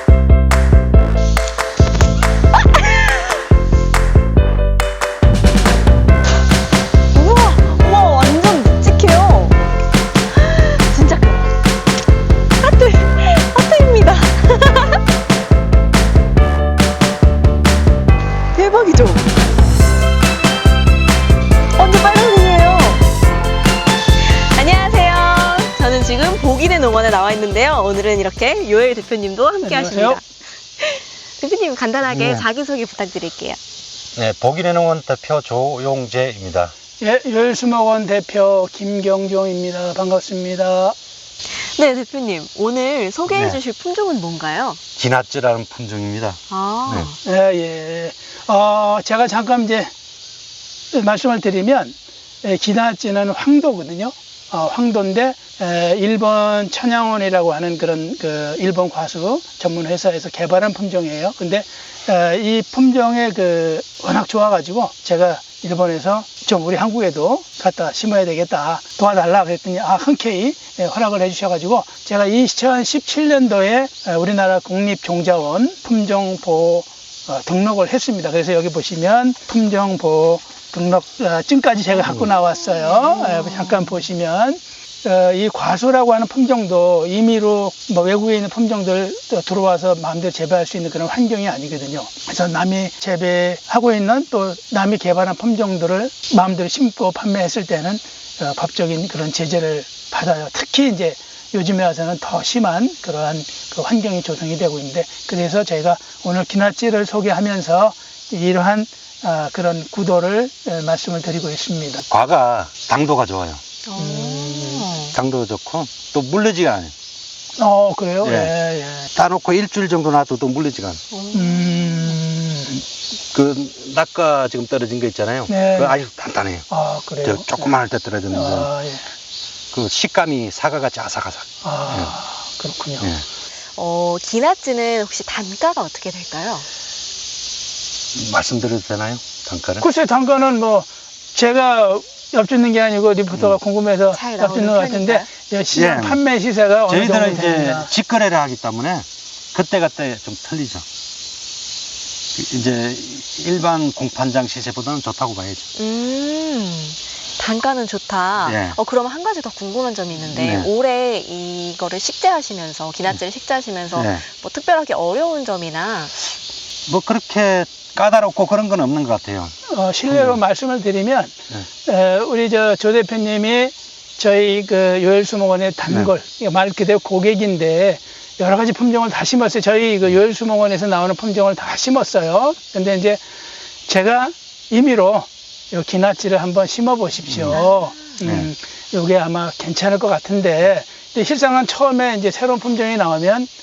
농원에 나와 있는데요. 오늘은 이렇게 요엘 대표님도 함께 안녕하세요. 하십니다. 대표님 간단하게 네. 자기소개 부탁드릴게요. 네, 복인의 농원 대표 조용재입니다. 예, 열수목원 대표 김경종입니다. 반갑습니다. 네, 대표님. 오늘 소개해 네. 주실 품종은 뭔가요? 기나찌라는 품종입니다. 아, 네. 예, 예. 어, 제가 잠깐 이제 말씀을 드리면, 예, 기나찌는 황도거든요. 어, 황도인데, 에, 일본 천양원이라고 하는 그런 그 일본 과수 전문 회사에서 개발한 품종이에요. 근데 에, 이 품종의 그 워낙 좋아가지고 제가 일본에서 좀 우리 한국에도 갖다 심어야 되겠다 도와달라 그랬더니 아 흔쾌히 예, 허락을 해주셔가지고 제가 2017년도에 우리나라 국립종자원 품종보호 어, 등록을 했습니다. 그래서 여기 보시면 품종보호 등록증까지 제가 갖고 나왔어요. 예, 잠깐 보시면 어, 이 과수라고 하는 품종도 임의로 뭐 외국에 있는 품종들 또 들어와서 마음대로 재배할 수 있는 그런 환경이 아니거든요. 그래서 남이 재배하고 있는 또 남이 개발한 품종들을 마음대로 심고 판매했을 때는 어, 법적인 그런 제재를 받아요. 특히 이제 요즘에 와서는 더 심한 그러한 그 환경이 조성이 되고 있는데 그래서 저희가 오늘 기나찌를 소개하면서 이러한 아, 그런 구도를 에, 말씀을 드리고 있습니다. 과가 당도가 좋아요. 어. 당도 좋고 또 물리지가 않아요. 어 그래요? 예. 예, 예. 따놓고 일주일 정도 놔둬도 물리지가 않아요. 음, 그 낙가 지금 떨어진 거 있잖아요. 네. 그 아주 단단해요. 아 그래요? 저 조그만 할 때 떨어졌는데 아, 예. 그 식감이 사과같이 아삭아삭. 아 그렇군요. 예. 어, 기나찌는 혹시 단가가 어떻게 될까요? 말씀드려도 되나요? 단가를? 글쎄 단가는 뭐 제가 엿듣는 게 아니고 리포터가 궁금해서 잘 나오는 엿듣는 것 같은데 편인가요? 예, 시장 예. 판매 시세가 어느 정도 저희들은 이제 됩니다. 직거래를 하기 때문에 그때그때 좀 틀리죠. 이제 일반 공판장 시세보다는 좋다고 봐야죠. 음, 단가는 좋다. 예. 어, 그럼 한 가지 더 궁금한 점이 있는데, 네. 올해 이거를 식재하시면서, 기나찌를 식재하시면서, 네. 뭐 특별하게 어려운 점이나, 뭐 그렇게 까다롭고 그런 건 없는 것 같아요. 어, 실례로 음. 말씀을 드리면 네. 에, 우리 저 조 대표님이 저희 그 요일수목원의 단골 네. 말 그대로 고객인데 여러 가지 품종을 다 심었어요. 저희 그 요일수목원에서 나오는 품종을 다 심었어요. 근데 이제 제가 임의로 요 기나찌를 한번 심어 보십시오. 네. 음, 요게 아마 괜찮을 것 같은데 근데 실상은 처음에 이제 새로운 품종이 나오면